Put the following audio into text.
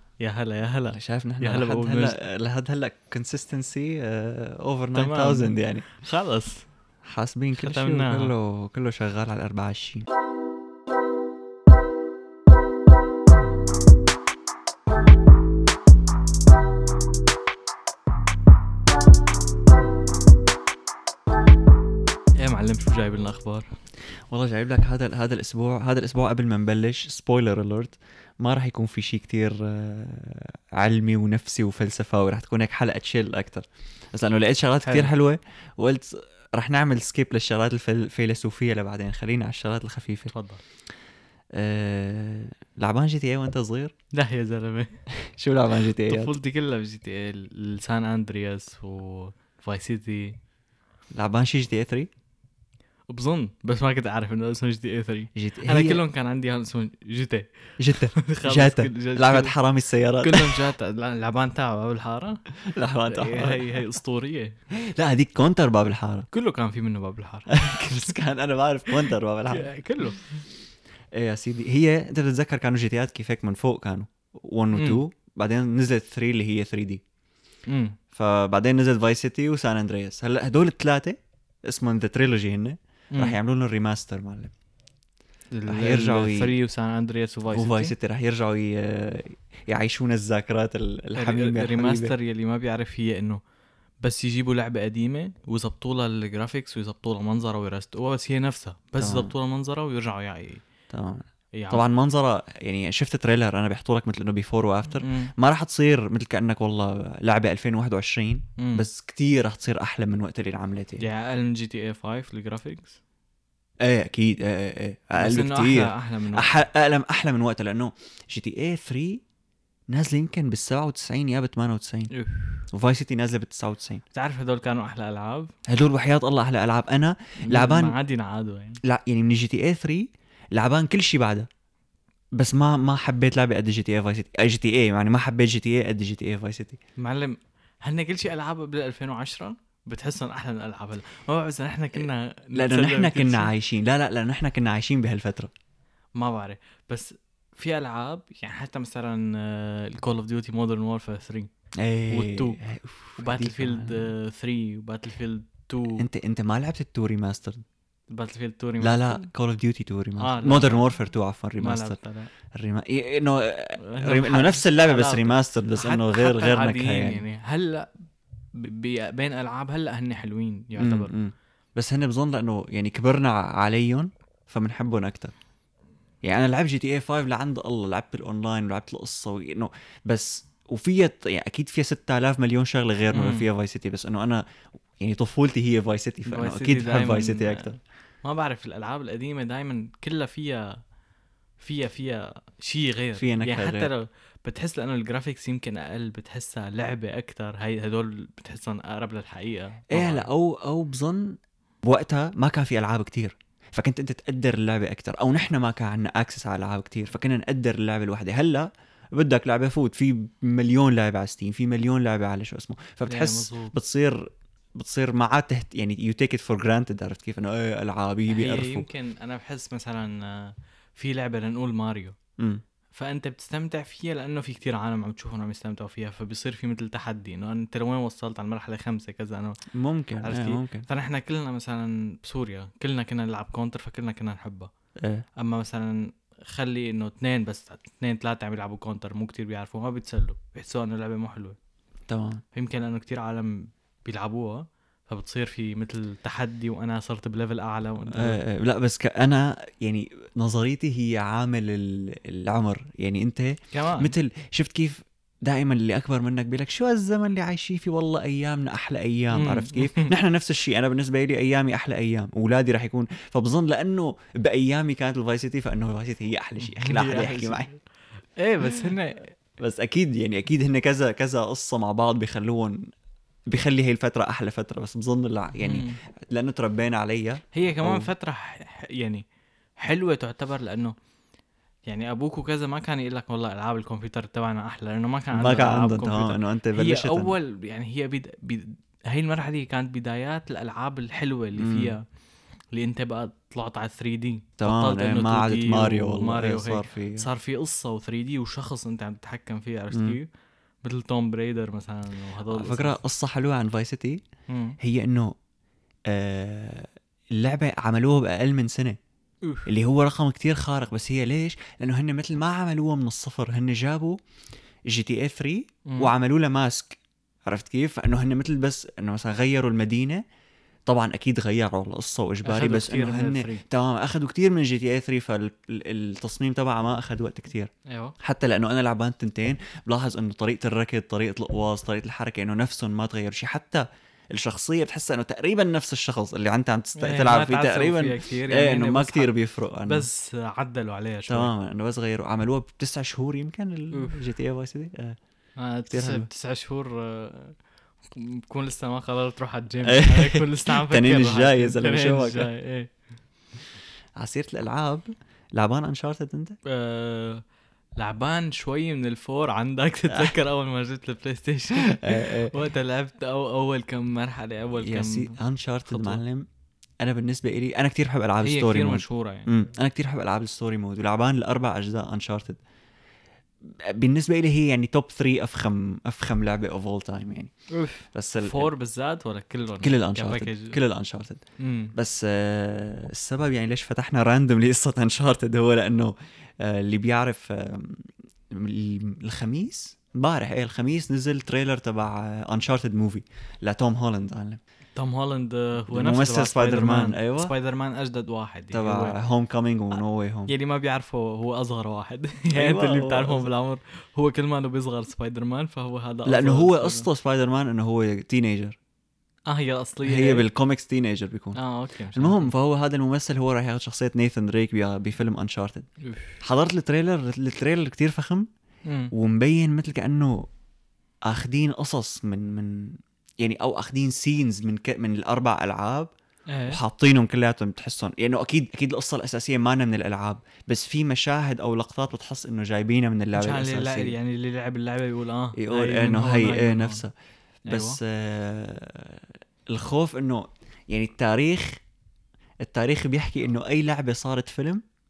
يا هلا يا هلا شايف نحن يا هلا لحد بقول هلا لحد آه، هلا كونسستنسي اوفر تمام. 9000 يعني خلص حاسبين كل شيء ختمناها. كله كله شغال على 24 يا معلم شو جايب لنا اخبار والله جايب لك هذا هذا الاسبوع هذا الاسبوع قبل ما نبلش سبويلر اليرت ما راح يكون في شيء كتير آه، علمي ونفسي وفلسفاوي راح تكون هيك حلقه تشيل اكثر بس لانه لقيت شغلات حلو. كتير حلوه وقلت راح نعمل سكيب للشغلات الفل- الفيلسوفيه لبعدين خلينا على الشغلات الخفيفه تفضل أه... لعبان جي تي اي وانت صغير لا يا زلمه شو لعبان جي تي إيه؟ اي طفولتي كلها بجي تي اي السان اندرياس وفاي سيتي لعبان شي جي تي إيه اي 3 بظن بس ما كنت اعرف انه اسمه جي تي اي 3 جي تي انا كلهم كان عندي هون اسمهم جي تي جتا خلص جاتا كل- جا- لعبة كل- حرامي السيارات كلهم جاتا العبان تاعه باب الحاره لعبة حرامي. هي هي- هي اسطوريه لا هذيك كونتر باب الحارة كله كان في منه باب الحاره بس كان انا بعرف كونتر باب الحارة كله ايه يا سيدي هي انت بتتذكر كانوا جي تيات كيف هيك من فوق كانوا 1 و مم. 2 بعدين نزلت 3 اللي هي 3 دي امم فبعدين نزلت فاي سيتي وسان اندرياس هلا هدول الثلاثة اسمهم ذا تريلوجي هن رح يعملوا لهم ريماستر معلم رح يرجعوا ي- 3 وسان اندرياس وفاي وفاي سيتي سيتي رح يرجعوا ي- يعيشونا الذاكرات ال- الحميمة الحبيبة. الريماستر يلي ما بيعرف هي انه بس يجيبوا لعبه قديمه ويظبطوا لها الجرافيكس ويظبطوا لها منظرها ويرستقوها بس هي نفسها بس تمام. يظبطوا لها منظرها ويرجعوا يعني تمام يعني طبعا منظرها يعني شفت تريلر انا بيحطوا لك مثل انه بيفور وافتر مم. ما راح تصير مثل كانك والله لعبه 2021 مم. بس كتير راح تصير احلى من وقت اللي انعملت يعني يعني اقل من جي تي اي 5 الجرافيكس ايه اكيد ايه ايه ايه بس اقل إنه كتير احلى احلى من وقت. أح- اقل احلى من وقتها لانه جي تي اي 3 نازله يمكن بال 97 يا ب 98 أوف. وفاي سيتي نازله بال 99 بتعرف هدول كانوا احلى العاب هدول وحياه الله احلى العاب انا لعبان- ما عاد ينعادوا يعني لا يعني من جي تي اي 3 لعبان كل شيء بعدها بس ما ما حبيت لعبه قد جي تي اي فاي سيتي جي تي اي يعني ما حبيت جي تي اي قد جي تي اي فاي سيتي معلم هن كل شيء العاب قبل 2010 بتحسهم احلى من الالعاب هلا ما بعرف اذا نحن كنا لانه نتسلى نحن بكل شيء. كنا عايشين لا لا لانه نحن كنا عايشين بهالفتره ما بعرف بس في العاب يعني حتى آه، مثلا الكول اوف ديوتي مودرن وورفير 3 ايه والتو. إيه، أوف، وباتل هديك فيلد عن- 3 وباتل فيلد 2 انت انت ما لعبت التو ريماستر باتل فيلد 2 لا لا كول اوف ديوتي 2 آه، ريماستر لا. مودرن وورفير 2 عفوا ريماستر الريما إيه، انه ريم- انه نفس اللعبه بس ريماستر بس انه غير غير نكهه يعني يعني هلا ب- ب- بين العاب هلا هن حلوين مم، يعتبر مم. بس هن بظن لانه يعني كبرنا ع- عليهم فبنحبهم اكثر يعني انا لعبت جي تي اي 5 لعند الله لعبت الاونلاين ولعبت القصه وانه بس وفيها ت- يعني اكيد فيها 6000 مليون شغله غير ما مم. فيها فاي سيتي بس انه انا يعني طفولتي هي فاي سيتي فاي فانا سيتي اكيد بحب دايماً- فاي سيتي اكثر ما بعرف الالعاب القديمه دائما كلها فيها فيها فيها شيء غير فيها نكهة يعني حتى غير. لو بتحس لانه الجرافيكس يمكن اقل بتحسها لعبه اكثر هي هدول بتحسهم اقرب للحقيقه ما ايه بعرف. لا او او بظن بوقتها ما كان في العاب كتير فكنت انت تقدر اللعبه اكثر او نحن ما كان عندنا اكسس على العاب كتير فكنا نقدر اللعبه الواحده هلا بدك لعبه فوت في مليون لعبه على ستيم في مليون لعبه على شو اسمه فبتحس إيه، مظبوط. بتصير بتصير ما عاد تهت يعني يو تيك ات فور جرانتد عرفت كيف انه ايه العابي هي بيقرفوا إيه، يمكن انا بحس مثلا آه، في لعبه لنقول ماريو أمم. فانت بتستمتع فيها لانه في كتير عالم عم تشوفهم عم يستمتعوا فيها فبصير في مثل تحدي انه انت لوين وصلت على المرحله خمسه كذا انا ممكن عرفت ايه كيف؟ ممكن فنحن كلنا مثلا بسوريا كلنا كنا نلعب كونتر فكلنا كنا نحبها ايه اما مثلا خلي انه اثنين بس اثنين ثلاثه عم يلعبوا كونتر مو كتير بيعرفوا ما بيتسلوا بيحسوا انه اللعبه مو حلوه تمام يمكن لانه كتير عالم بيلعبوها فبتصير في مثل تحدي وانا صرت بليفل اعلى وانت آه، آه، لا بس ك- انا يعني نظريتي هي عامل ال- العمر يعني انت كمان مثل شفت كيف دائما اللي اكبر منك بيقول لك شو هالزمن اللي عايشين فيه والله ايامنا احلى ايام مم. عرفت كيف؟ نحن نفس الشيء انا بالنسبه لي ايامي احلى ايام، اولادي رح يكون فبظن لانه بايامي كانت الفاي سيتي فانه الفاي سيتي هي احلى شيء، اخي لا هي حدا أحلى يحكي شيء. معي، ايه بس هن بس اكيد يعني اكيد هن كذا كذا قصه مع بعض بخلوهم بخلي هي الفترة أحلى فترة بس بظن الع- يعني مم. لأنه تربينا عليها هي كمان أو- أو... فترة ح... ح- يعني حلوة تعتبر لأنه يعني أبوك وكذا ما كان يقول لك والله ألعاب الكمبيوتر تبعنا أحلى لأنه ما كان ما كان ألعاب عندهم تمام كمبيوتر. إنه أنت هي بلشت أول يعني هي بد... بد... هي المرحلة هي كانت بدايات الألعاب الحلوة اللي مم. فيها اللي أنت بقى طلعت على 3 دي تمام إيه، ما عادت ماريو والله ماريو ماريو هيك صار في إيه، صار في قصه و3 دي وشخص انت عم تتحكم فيه عرفت مم. كيف؟ مثل توم بريدر مثلا وهدول على فكره قصه حلوه عن فاي سيتي مم. هي انه آه، اللعبه عملوها باقل من سنه أوف. اللي هو رقم كتير خارق بس هي ليش؟ لانه هن مثل ما عملوها من الصفر هن جابوا جي تي اي 3 مم. وعملوا لها ماسك عرفت كيف؟ فانه هن مثل بس انه مثلا غيروا المدينه طبعا اكيد غيروا القصه واجباري أخذوا بس كتير انه من هن الفري. تمام اخذوا كتير من جي تي إيه اي 3 فالتصميم تبعها ما اخذ وقت كتير ايوه حتى لانه انا لعبان التنتين بلاحظ انه طريقه الركض طريقه القواص طريقه الحركه انه نفسهم ما تغير شيء حتى الشخصيه بتحسها انه تقريبا نفس الشخص اللي انت عم تست- إيه، تلعب ما فيه تعسوا تقريبا فيها كتير ايه انه هن ما بس كتير ح- بيفرق عنه بس عدلوا عليها شوي تماما انه بس غيروا عملوها بتسع شهور يمكن أوف. الجي تي اي فاي سيتي آه. آه، كتير تسع حلوة. تسع شهور آه، بكون لسه ما قررت روح على الجيم إيه. أنا بكون لسه عم فكر التنين روح الجاي يا على الجيم. زلمة، التنين شو بك؟ الجاي، إيه. على سيره الالعاب لعبان انشارتد انت؟ آه، لعبان شوي من الفور عندك تتذكر اول ما جبت البلاي ستيشن ايه وقتها لعبت أو اول كم مرحله اول يا سي كم انشارتد خطوة. معلم انا بالنسبه إلي انا كتير بحب العاب هي ستوري كثير مود مشهوره يعني امم انا كتير بحب العاب الستوري مود ولعبان الاربع اجزاء انشارتد بالنسبه لي هي يعني توب 3 افخم افخم لعبه اوف اول تايم يعني اوف بس ال... فور بالذات ولا يعني كلهم كل الانشارتد كل الانشارتد كل بس آه السبب يعني ليش فتحنا راندوملي قصه انشارتد هو لانه آه اللي بيعرف آه الخميس امبارح ايه الخميس نزل تريلر تبع آه، انشارتد موفي لتوم هولاند عالم توم هولاند آه، هو نفسه ممثل تبع سبايدر مان، أيوة. سبايدر مان اجدد واحد يعني هو- تبع هوم كومينج ونو واي هوم يلي ما بيعرفه هو اصغر واحد يعني انت أيوة، اللي هو بتعرفهم أصغر. بالعمر هو كل ما انه بيصغر سبايدر مان فهو هذا لانه أصغر هو سبايدر مان. قصته سبايدر مان انه هو تينيجر اه هي اصليه هي بالكوميكس تينيجر بيكون اه اوكي مش المهم فهو هذا الممثل هو راح ياخذ شخصيه نيثن دريك بيا- بفيلم انشارتد عارف. أوف. حضرت التريلر التريلر كتير فخم أمم. ومبين مثل كانه اخذين قصص من من يعني او اخذين سينز من ك... من الاربع العاب إيه. وحاطينهم كلياتهم بتحسهم يعني اكيد اكيد القصه الاساسيه مانا من الالعاب بس في مشاهد او لقطات بتحس انه جايبينها من إيه، اللعبه مشان اللي لا- الاساسيه يعني اللي لعب اللعبه يقول اه يقول هاي من انه هون، هي من ايه هون. نفسها أيوة. بس آه الخوف انه يعني التاريخ التاريخ بيحكي انه اي لعبه صارت فيلم